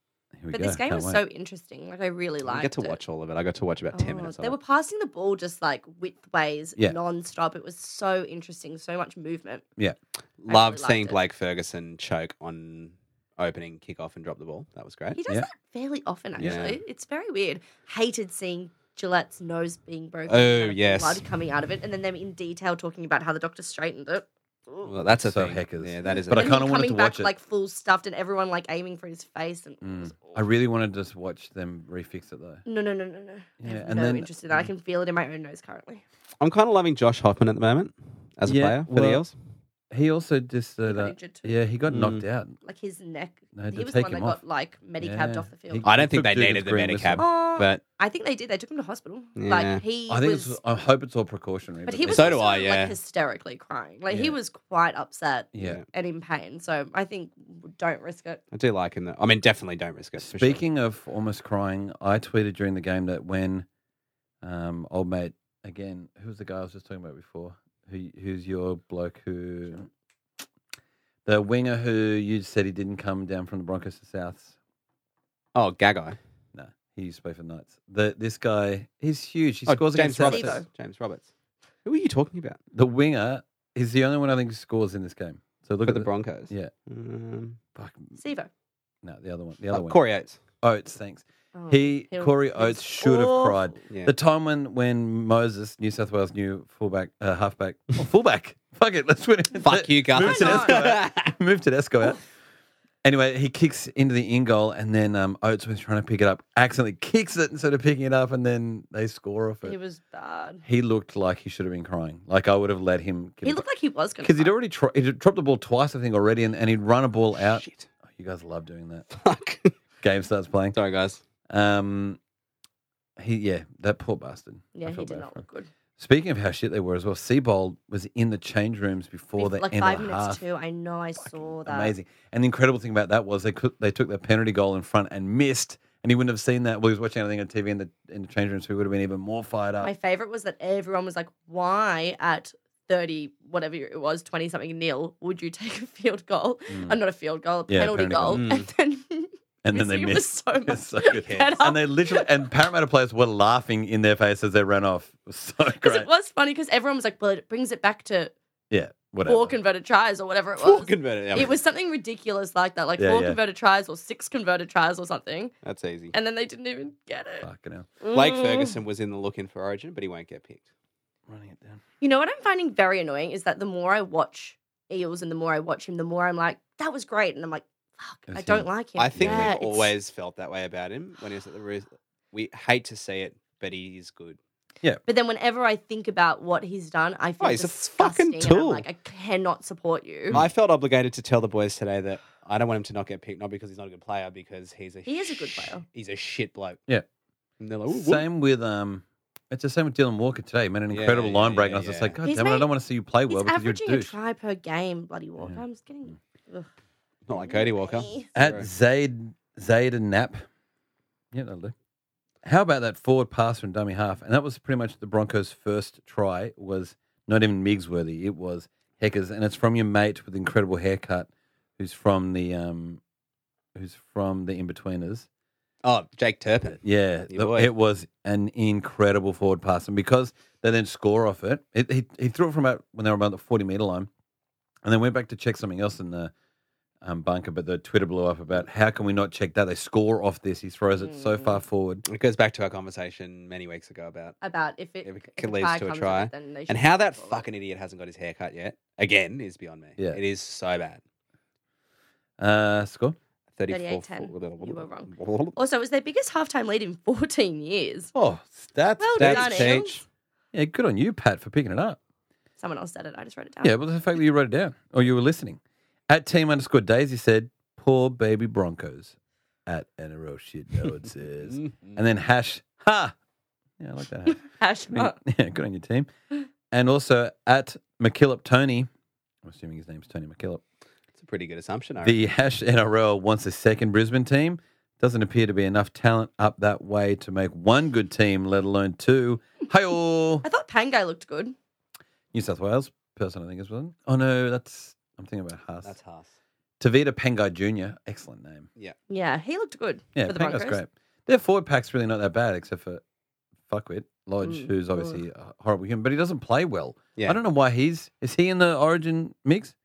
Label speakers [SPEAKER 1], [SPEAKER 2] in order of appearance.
[SPEAKER 1] Here we
[SPEAKER 2] But
[SPEAKER 1] go.
[SPEAKER 2] this game
[SPEAKER 1] Can't
[SPEAKER 2] was
[SPEAKER 1] wait.
[SPEAKER 2] so interesting. Like I really liked
[SPEAKER 3] I get to
[SPEAKER 2] it.
[SPEAKER 3] watch all of it. I got to watch about ten
[SPEAKER 2] Oh,
[SPEAKER 3] minutes.
[SPEAKER 2] They
[SPEAKER 3] of
[SPEAKER 2] were
[SPEAKER 3] it.
[SPEAKER 2] passing the ball just like width ways,
[SPEAKER 1] Yeah.
[SPEAKER 2] non-stop. It was so interesting, so much movement.
[SPEAKER 1] Yeah.
[SPEAKER 2] I
[SPEAKER 3] Loved
[SPEAKER 2] really liked
[SPEAKER 3] seeing
[SPEAKER 2] it.
[SPEAKER 3] Blake Ferguson choke on opening kickoff and drop the ball. That was great.
[SPEAKER 2] He does
[SPEAKER 1] Yeah.
[SPEAKER 2] that fairly often, actually.
[SPEAKER 3] Yeah.
[SPEAKER 2] It's very weird. Hated seeing Gillette's nose being broken.
[SPEAKER 3] Oh,
[SPEAKER 2] and the
[SPEAKER 3] yes.
[SPEAKER 2] blood coming out of it, and then them in detail talking about how the doctor straightened it. Ooh.
[SPEAKER 3] Well, that's a
[SPEAKER 1] So
[SPEAKER 3] thing.
[SPEAKER 1] heckers.
[SPEAKER 3] Yeah, that is.
[SPEAKER 1] But
[SPEAKER 3] a
[SPEAKER 1] I
[SPEAKER 2] and
[SPEAKER 3] thing.
[SPEAKER 2] him
[SPEAKER 1] kinda wanted
[SPEAKER 2] coming
[SPEAKER 1] to
[SPEAKER 2] back
[SPEAKER 1] watch it.
[SPEAKER 2] like full stuffed, and everyone like aiming for his face. And
[SPEAKER 1] Mm. I really want to just watch them refix it though.
[SPEAKER 2] no, no, no, no,
[SPEAKER 1] Yeah,
[SPEAKER 2] no. I have
[SPEAKER 1] and
[SPEAKER 2] no
[SPEAKER 1] then- Mm.
[SPEAKER 2] interest in that. I can feel it in my own nose currently.
[SPEAKER 3] I'm kind of loving Josh Hoffman at the moment as a
[SPEAKER 1] Yeah,
[SPEAKER 3] player for the
[SPEAKER 1] well,
[SPEAKER 3] Eels.
[SPEAKER 1] He also just uh,
[SPEAKER 2] got
[SPEAKER 1] that-
[SPEAKER 2] injured too.
[SPEAKER 1] yeah, he
[SPEAKER 3] Mm.
[SPEAKER 1] got knocked out.
[SPEAKER 2] Like his neck.
[SPEAKER 1] They had
[SPEAKER 2] he
[SPEAKER 1] to
[SPEAKER 2] was the
[SPEAKER 1] take
[SPEAKER 2] one that
[SPEAKER 1] him off.
[SPEAKER 2] got like medicabbed
[SPEAKER 1] Yeah.
[SPEAKER 2] off the field.
[SPEAKER 1] He-
[SPEAKER 3] I don't
[SPEAKER 1] he
[SPEAKER 3] think
[SPEAKER 1] took
[SPEAKER 3] they
[SPEAKER 1] Dugan's
[SPEAKER 3] needed the
[SPEAKER 1] green
[SPEAKER 3] medicab,
[SPEAKER 1] whistle.
[SPEAKER 2] Oh,
[SPEAKER 3] but
[SPEAKER 2] I think they did. They took him to hospital.
[SPEAKER 3] Yeah.
[SPEAKER 2] Like he
[SPEAKER 1] I think
[SPEAKER 2] was.
[SPEAKER 1] it's, I hope it's all precautionary.
[SPEAKER 2] but he was
[SPEAKER 3] So do
[SPEAKER 2] also,
[SPEAKER 3] I, yeah.
[SPEAKER 2] like hysterically crying. Like he
[SPEAKER 1] Yeah.
[SPEAKER 2] was quite upset
[SPEAKER 1] yeah.
[SPEAKER 2] and in pain. So I think don't risk it.
[SPEAKER 3] I do like him. Though. I mean, definitely don't risk it. for sure.
[SPEAKER 1] Speaking of almost crying, I tweeted during the game that when um, old mate again, who was the guy I was just talking about before? Who who's your bloke who the winger who you said he didn't come down from the Broncos to Souths?
[SPEAKER 3] oh, Gagai.
[SPEAKER 1] No, he used to play for Knights. The, this guy, he's huge. He
[SPEAKER 3] Oh,
[SPEAKER 1] scores
[SPEAKER 3] James
[SPEAKER 1] against
[SPEAKER 3] Roberts.
[SPEAKER 1] Souths.
[SPEAKER 2] Devo.
[SPEAKER 3] James Roberts. Who are you talking about?
[SPEAKER 1] The winger is the only one I think who scores in this game. So look
[SPEAKER 3] Look
[SPEAKER 1] at
[SPEAKER 3] at the Broncos.
[SPEAKER 1] Yeah,
[SPEAKER 3] Um,
[SPEAKER 1] fuck,
[SPEAKER 2] Sevo.
[SPEAKER 1] no, the other one, the
[SPEAKER 3] oh,
[SPEAKER 1] other one,
[SPEAKER 3] Corey Oates.
[SPEAKER 1] Oates. Thanks.
[SPEAKER 2] Oh,
[SPEAKER 1] He
[SPEAKER 2] he'll-
[SPEAKER 1] Corey
[SPEAKER 2] he's
[SPEAKER 1] Oates should have
[SPEAKER 2] awful.
[SPEAKER 1] cried.
[SPEAKER 3] Yeah.
[SPEAKER 1] The time when when Moses, New South Wales new fullback, uh, halfback, oh, fullback. Fuck it, let's win it.
[SPEAKER 3] Fuck you,
[SPEAKER 1] Move
[SPEAKER 3] Garth.
[SPEAKER 1] Tedesco out. Move Tedesco out. Anyway, he kicks into the in goal, and then um, Oates was trying to pick it up, accidentally kicks it instead of picking it up, and then they score off
[SPEAKER 2] He
[SPEAKER 1] it.
[SPEAKER 2] was bad.
[SPEAKER 1] He looked like he should have been crying. Like I would have let him. give
[SPEAKER 2] He
[SPEAKER 1] it-
[SPEAKER 2] looked like he was going to.
[SPEAKER 1] because he'd already tr- he'd dropped the ball twice, I think, already, and, and he'd run a ball out.
[SPEAKER 3] Shit.
[SPEAKER 1] Oh, you guys love doing that.
[SPEAKER 3] Fuck.
[SPEAKER 1] Game starts playing.
[SPEAKER 3] Sorry, guys.
[SPEAKER 1] Um, he yeah, that poor bastard. I
[SPEAKER 2] Yeah, he
[SPEAKER 1] felt
[SPEAKER 2] did
[SPEAKER 1] bad
[SPEAKER 2] not
[SPEAKER 1] for him.
[SPEAKER 2] look good.
[SPEAKER 1] Speaking of how shit they were as well, Seabold was in the change rooms before the
[SPEAKER 2] like
[SPEAKER 1] end
[SPEAKER 2] five
[SPEAKER 1] of the
[SPEAKER 2] minutes
[SPEAKER 1] half.
[SPEAKER 2] too. uh, I know. I saw that.
[SPEAKER 1] Amazing. And the incredible thing about that was they could, they took their penalty goal in front and missed, and he wouldn't have seen that. Well, he was watching anything on TV in the in the change room, so he would have been even more fired up.
[SPEAKER 2] My favorite was that everyone was like, "Why at thirty, whatever it was, twenty something nil, would you take a field goal? Uh, not a field goal, a
[SPEAKER 1] Mm. Yeah,
[SPEAKER 2] penalty,
[SPEAKER 1] penalty
[SPEAKER 2] goal?"
[SPEAKER 1] goal. Mm.
[SPEAKER 2] And then
[SPEAKER 1] and then they
[SPEAKER 2] missing was
[SPEAKER 1] missed.
[SPEAKER 2] so much
[SPEAKER 1] It's so good.
[SPEAKER 2] better.
[SPEAKER 1] And they literally and Parramatta players were laughing in their face as they ran off. It was so
[SPEAKER 2] Because
[SPEAKER 1] great.
[SPEAKER 2] it was funny because everyone was like, well, it brings it back to
[SPEAKER 1] yeah, whatever.
[SPEAKER 2] four converted tries or whatever it was.
[SPEAKER 3] Four converted. yeah,
[SPEAKER 2] It was something ridiculous like that, like
[SPEAKER 1] Yeah,
[SPEAKER 2] four
[SPEAKER 1] yeah.
[SPEAKER 2] converted tries or six converted tries or something.
[SPEAKER 3] That's easy.
[SPEAKER 2] And then they didn't even get it.
[SPEAKER 1] Fucking hell.
[SPEAKER 3] Blake
[SPEAKER 2] Mm.
[SPEAKER 3] Ferguson was in the look in for Origin, but he won't get picked.
[SPEAKER 1] Running it down.
[SPEAKER 2] You know what I'm finding very annoying is that the more I watch Eels and the more I watch him, the more I'm like, that was great. And I'm like, fuck,
[SPEAKER 1] It's
[SPEAKER 2] I don't
[SPEAKER 1] him.
[SPEAKER 2] like him.
[SPEAKER 3] I think
[SPEAKER 2] Yeah,
[SPEAKER 3] we've
[SPEAKER 2] it's-
[SPEAKER 3] always felt that way about him when he was at the Roos. We hate to see it, but he is good.
[SPEAKER 2] But then whenever I think about what he's done, I feel
[SPEAKER 3] Oh, he's a
[SPEAKER 2] disgusting
[SPEAKER 3] fucking
[SPEAKER 2] and I'm
[SPEAKER 3] tool.
[SPEAKER 2] like, I cannot support you.
[SPEAKER 3] I felt obligated to tell the boys today that I don't want him to not get picked, not because he's not a good player, because he's a
[SPEAKER 2] He is a
[SPEAKER 3] sh-
[SPEAKER 2] good player.
[SPEAKER 3] He's a shit bloke.
[SPEAKER 1] Yeah.
[SPEAKER 3] And they're like, "Ooh, Oh, whoop."
[SPEAKER 1] Same with um. It's the same with Dylan Walker today. He made an
[SPEAKER 3] Yeah,
[SPEAKER 1] incredible
[SPEAKER 3] yeah,
[SPEAKER 1] line
[SPEAKER 3] yeah,
[SPEAKER 1] break, and I was just
[SPEAKER 3] yeah.
[SPEAKER 1] like, God
[SPEAKER 2] He's
[SPEAKER 1] damn it, I
[SPEAKER 2] made-
[SPEAKER 1] don't want to see you play well
[SPEAKER 2] He's
[SPEAKER 1] because you're a
[SPEAKER 2] averaging a
[SPEAKER 1] douche.
[SPEAKER 2] try per game, bloody Walker. I'm just
[SPEAKER 3] Mm.
[SPEAKER 2] getting ugh.
[SPEAKER 3] not like Cody Walker.
[SPEAKER 1] At Zaid Zaid and Knapp. Yeah, that'll do. How about that forward pass from dummy half? And that was pretty much the Broncos' first try. Was not even Miggs worthy. It was Heckers, and it's from your mate with incredible haircut, who's from the um, who's from the In Betweeners.
[SPEAKER 3] Oh, Jake Turpin.
[SPEAKER 1] Yeah,
[SPEAKER 3] Your
[SPEAKER 1] the-
[SPEAKER 3] boy.
[SPEAKER 1] it was an incredible forward pass, and because they then score off it, it he, he threw it from about when they were about the forty meter line, and then went back to check something else in the um, bunker. But the Twitter blew up about how can we not check that? They score off this. He throws it so far forward.
[SPEAKER 3] It goes back to our conversation many weeks ago about
[SPEAKER 2] About if it,
[SPEAKER 3] if
[SPEAKER 2] if
[SPEAKER 3] it
[SPEAKER 2] a
[SPEAKER 3] leads
[SPEAKER 2] try
[SPEAKER 3] to a
[SPEAKER 2] comes in,
[SPEAKER 3] try.
[SPEAKER 2] then they should
[SPEAKER 3] And how that
[SPEAKER 2] score it.
[SPEAKER 3] fucking idiot hasn't got his hair cut yet, again, is beyond me.
[SPEAKER 1] Yeah.
[SPEAKER 3] It is so bad.
[SPEAKER 1] Uh, score.
[SPEAKER 3] 34
[SPEAKER 2] 38-10. You were
[SPEAKER 3] wrong.
[SPEAKER 2] Also, it was their biggest halftime lead in 14 years.
[SPEAKER 1] Oh, stats.
[SPEAKER 2] Well
[SPEAKER 3] That's
[SPEAKER 2] done,
[SPEAKER 3] peach.
[SPEAKER 2] Eels.
[SPEAKER 1] Yeah, good on you, Pat, for picking it up.
[SPEAKER 2] Someone else said it. I just wrote it down.
[SPEAKER 1] Yeah, well, the fact that you wrote it down or you were listening. At team underscore Daisy said, poor baby Broncos. At NRL shit, no, it says. and then hash, ha. Yeah, I like that hash.
[SPEAKER 2] Hash
[SPEAKER 1] I mean,
[SPEAKER 2] mark.
[SPEAKER 1] yeah, good on your team. And also at McKillop Tony, I'm assuming his name's Tony McKillop.
[SPEAKER 3] It's a pretty good assumption. I
[SPEAKER 1] The hash NRL wants a second Brisbane team. Doesn't appear to be enough talent up that way to make one good team, let alone two. Hey, all.
[SPEAKER 2] I thought Pangai looked good.
[SPEAKER 1] New South Wales person, I think, is one. Oh, no, that's, I'm thinking about Haas.
[SPEAKER 3] That's Haas.
[SPEAKER 1] Tavita Pengai Jr., excellent name.
[SPEAKER 2] Yeah, he looked good
[SPEAKER 1] Yeah,
[SPEAKER 2] for the
[SPEAKER 1] Pengai's
[SPEAKER 2] Broncos.
[SPEAKER 1] great. Their forward pack's really not that bad, except for Fuckwit Lodge,
[SPEAKER 2] Mm,
[SPEAKER 1] who's obviously a horrible human, but he doesn't play well.
[SPEAKER 3] Yeah.
[SPEAKER 1] I don't know why he's. Is he in the Origin mix?